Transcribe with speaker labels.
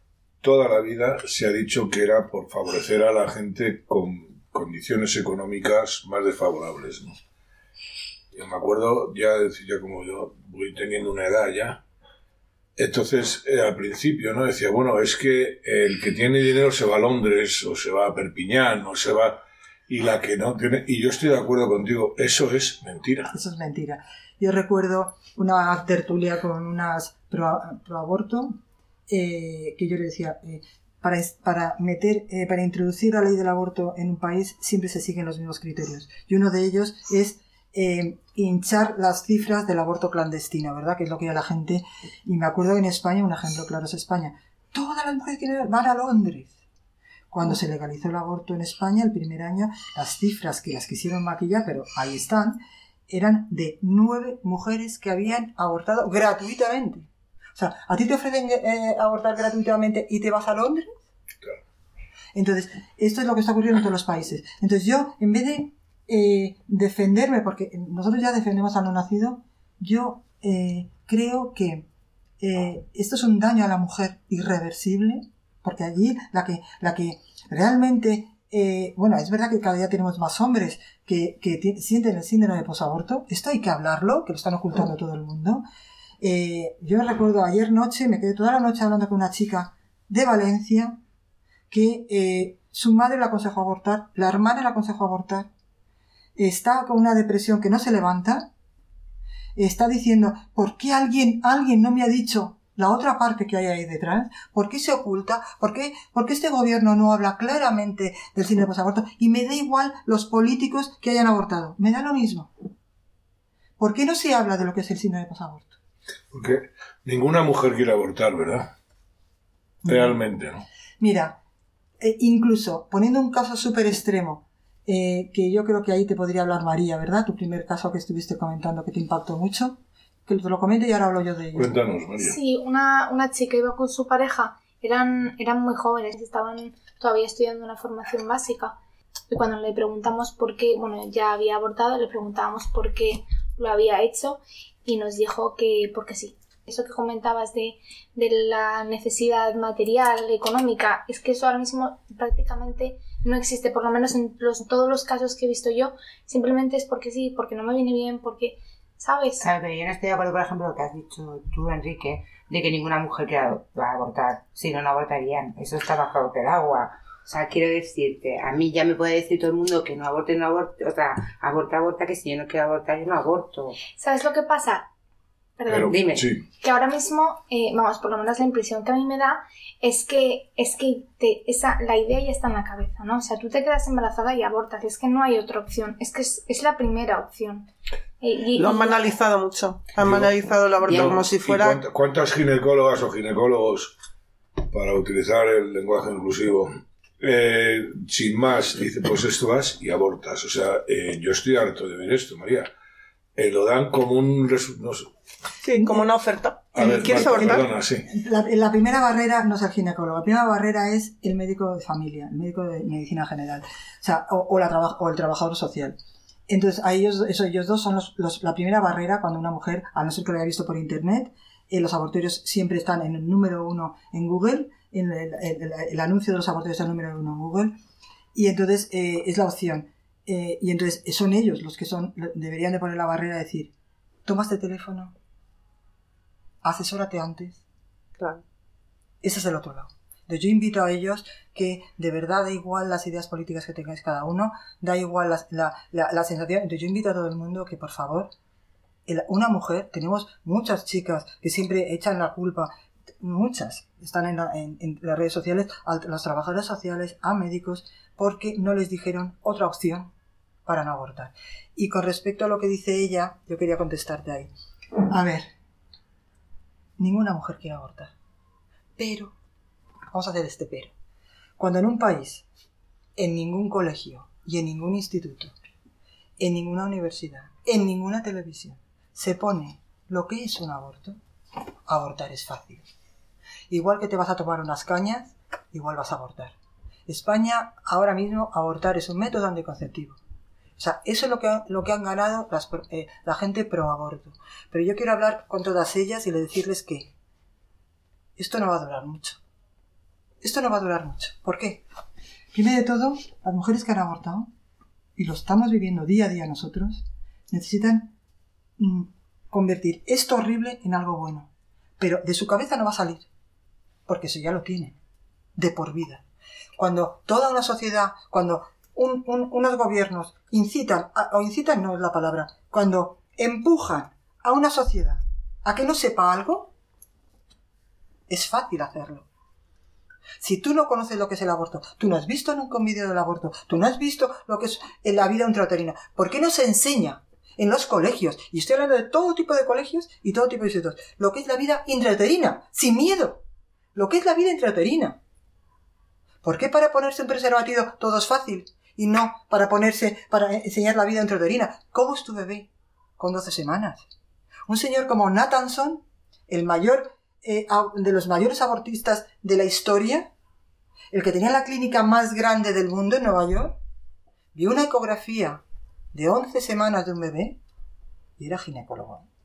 Speaker 1: toda la vida se ha dicho que era por favorecer a la gente con condiciones económicas más desfavorables. ¿no? Yo me acuerdo, ya, ya como yo voy teniendo una edad ya, entonces eh, al principio no decía, bueno, es que el que tiene dinero se va a Londres o se va a Perpiñán o se va y la que no tiene, y yo estoy de acuerdo contigo, eso es mentira.
Speaker 2: Eso es mentira. Yo recuerdo una tertulia con unas pro, pro aborto eh, que yo le decía, eh, para, para, meter, eh, para introducir la ley del aborto en un país siempre se siguen los mismos criterios. Y uno de ellos es hinchar las cifras del aborto clandestino, ¿verdad? Que es lo que ya la gente... Y me acuerdo que en España, un ejemplo claro es España, todas las mujeres que van a Londres. Cuando se legalizó el aborto en España, el primer año, las cifras que las quisieron maquillar, pero ahí están, eran de nueve mujeres que habían abortado gratuitamente. O sea, ¿a ti te ofrecen eh, abortar gratuitamente y te vas a Londres? Entonces, esto es lo que está ocurriendo en todos los países. Entonces, yo, en vez de eh, defenderme, porque nosotros ya defendemos al no nacido, yo eh, creo que esto es un daño a la mujer irreversible, porque allí la que, la que realmente bueno, es verdad que cada día tenemos más hombres que, que sienten el síndrome de posaborto. Esto hay que hablarlo, que lo están ocultando todo el mundo. Eh, yo recuerdo ayer noche, me quedé toda la noche hablando con una chica de Valencia que eh, su madre la aconsejó abortar, la hermana la aconsejó abortar, está con una depresión que no se levanta, está diciendo, ¿por qué alguien, alguien no me ha dicho la otra parte que hay ahí detrás? ¿Por qué se oculta? ¿Por qué, por qué este gobierno no habla claramente del cine posaborto? Y me da igual los políticos que hayan abortado. Me da lo mismo. ¿Por qué no se habla de lo que es el de posaborto?
Speaker 1: Porque ninguna mujer quiere abortar, ¿verdad? Realmente, ¿no?
Speaker 2: Mira, eh, incluso poniendo un caso súper extremo, eh, que yo creo que ahí te podría hablar María, ¿verdad? Tu primer caso que estuviste comentando que te impactó mucho. Que te lo comente y ahora hablo yo de ello.
Speaker 1: Cuéntanos, María.
Speaker 3: Sí, una, una chica iba con su pareja, eran, eran muy jóvenes, estaban todavía estudiando una formación básica. Y cuando le preguntamos por qué, bueno, ya había abortado, le preguntábamos por qué lo había hecho y nos dijo que porque sí. Eso que comentabas de, de la necesidad material, económica, es que eso ahora mismo prácticamente no existe, por lo menos en los, todos los casos que he visto yo, simplemente es porque sí, porque no me viene bien, porque, ¿sabes?
Speaker 4: Claro, pero yo no estoy de acuerdo, por ejemplo, lo que has dicho tú, Enrique, de que ninguna mujer quiera abortar, si no, no abortarían, eso está bajo el agua. O sea, quiero decirte, a mí ya me puede decir todo el mundo que no aborte, no aborte, o sea, aborta, aborta, que si yo no quiero abortar, yo no aborto.
Speaker 3: ¿Sabes lo que pasa? Perdón,
Speaker 4: dime.
Speaker 3: Que ahora mismo, eh, vamos, por lo menos la impresión que a mí me da es que, es que te, esa, la idea ya está en la cabeza, ¿no? O sea, tú te quedas embarazada y abortas, es que no hay otra opción, es que es, es la primera opción.
Speaker 5: Y, lo han banalizado mucho, han banalizado el aborto como si fuera...
Speaker 1: ¿Cuántas ginecólogas o ginecólogos, para utilizar el lenguaje inclusivo, eh, sin más, dice, pues esto vas y abortas. O sea, eh, yo estoy harto de ver esto, María. Eh, lo dan como un... No
Speaker 5: Sí, como una oferta.
Speaker 1: ¿Quieres abortar? sí.
Speaker 2: la, primera barrera no es el ginecólogo, la primera barrera es el médico de familia, el médico de medicina general, o sea, o, la o el trabajador social. Entonces, a ellos, eso, ellos dos son los, los- la primera barrera cuando una mujer, a no ser que lo haya visto por internet, eh, los abortorios siempre están en el número uno en Google, en el, el- el- anuncio de los abortorios es el número uno en Google, y entonces eh, es la opción. Eh, y entonces son ellos los que son deberían de poner la barrera de decir, toma este teléfono, asesórate antes,
Speaker 5: Claro.
Speaker 2: ese es el otro lado. Entonces yo invito a ellos que de verdad da igual las ideas políticas que tengáis cada uno, da igual las- la, la, la sensación. Entonces yo invito a todo el mundo que por favor, una mujer, tenemos muchas chicas que siempre echan la culpa, muchas están en, la- en- en las redes sociales, a los trabajadores sociales, a médicos, porque no les dijeron otra opción para no abortar. Y con respecto a lo que dice ella, yo quería contestarte ahí. A ver, ninguna mujer quiere abortar. Pero, vamos a hacer este pero. Cuando en un país, en ningún colegio y en ningún instituto, en ninguna universidad, en ninguna televisión, se pone lo que es un aborto, abortar es fácil. Igual que te vas a tomar unas cañas, igual vas a abortar. España, ahora mismo, abortar es un método anticonceptivo. O sea, eso es lo que, lo que han ganado eh, la gente pro aborto. Pero yo quiero hablar con todas ellas y le decirles que esto no va a durar mucho. Esto no va a durar mucho. ¿Por qué? Primero de todo, las mujeres que han abortado, y lo estamos viviendo día a día nosotros, necesitan mm, convertir esto horrible en algo bueno. Pero de su cabeza no va a salir, porque eso ya lo tienen, de por vida. Cuando toda una sociedad, cuando un- un- unos gobiernos incitan, o incitan no es la palabra, cuando empujan a una sociedad a que no sepa algo, es fácil hacerlo. Si tú no conoces lo que es el aborto, tú no has visto nunca un vídeo del aborto, tú no has visto lo que es la vida intrauterina, ¿por qué no se enseña en los colegios? Y estoy hablando de todo tipo de colegios y todo tipo de institutos. Lo que es la vida intrauterina, sin miedo. Lo que es la vida intrauterina. ¿Por qué para ponerse un preservativo todo es fácil? Y no para ponerse, para enseñar la vida intrauterina. ¿Cómo es tu bebé? Con 12 semanas. Un señor como Nathanson, el mayor eh, de los mayores abortistas de la historia, el que tenía la clínica más grande del mundo en Nueva York, vio una ecografía de 11 semanas de un bebé y era ginecólogo.